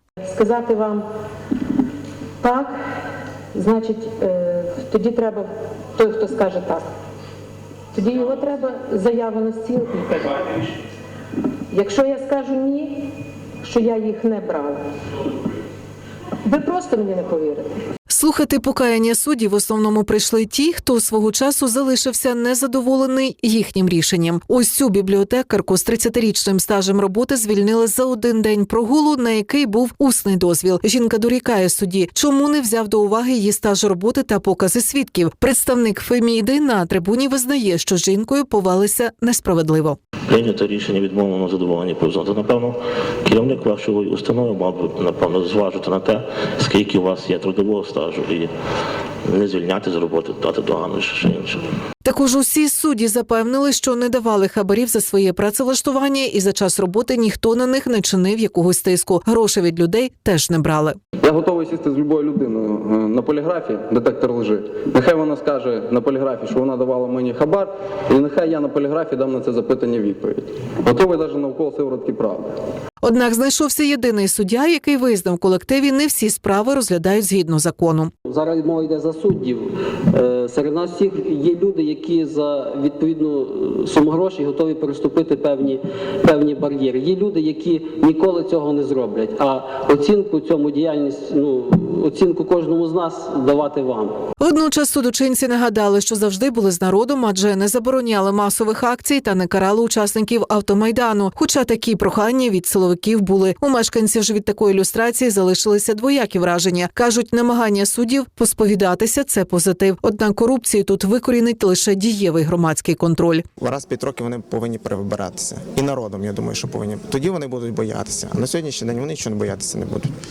сказати вам так, значить, е, тоді треба той, хто скаже так. Тоді його треба заяву на стіл і так. Якщо я скажу ні, що я їх не брала, ви просто мені не повірите. Слухати покаяння суддів в основному прийшли ті, хто свого часу залишився незадоволений їхнім рішенням. Ось цю бібліотекарку з 30-річним стажем роботи звільнили за один день прогулу, на який був усний дозвіл. Жінка дорікає судді, чому не взяв до уваги її стаж роботи та покази свідків. Представник Феміди на трибуні визнає, що жінкою повелися несправедливо. прийнято рішення відмовлено задоволення повзати. Напевно, керівник вашої установи мав би, напевно, зважити на те, скільки у вас є трудового стажу і не звільняти з роботи, дати догану чи ще інше. Також усі судді запевнили, що не давали хабарів за своє працевлаштування, і за час роботи ніхто на них не чинив якогось тиску. Гроші від людей теж не брали. Я готовий сісти з любою людиною е, на поліграфі, детектор лжи. Нехай вона скаже на поліграфі, що вона давала мені хабар, і нехай я на поліграфі дам на це запитання відповідь. Готовий навіть навколо сиворотки правди. Однак знайшовся єдиний суддя, який визнав в колективі не всі справи розглядають згідно закону. Зараз мова йде за суддів. Е, Серед нас всіх є люди, які за відповідну суму грошей готові переступити певні, певні бар'єри. Є люди, які ніколи цього не зроблять. А оцінку цьому діяльність, ну оцінку кожному з нас давати вам. Водночас судочинці нагадали, що завжди були з народом, адже не забороняли масових акцій та не карали учасників автомайдану. Хоча такі прохання від силовиків були. У мешканців ж від такої ілюстрації залишилися двоякі враження. кажуть, намагання суддів посповідатися це позитив. Однак корупцію тут викорінить лише дієвий громадський контроль. Раз п'ять років вони повинні перевибиратися. І народом, я думаю, що повинні. Тоді вони будуть боятися. А на сьогоднішній день вони нічого не боятися не будуть.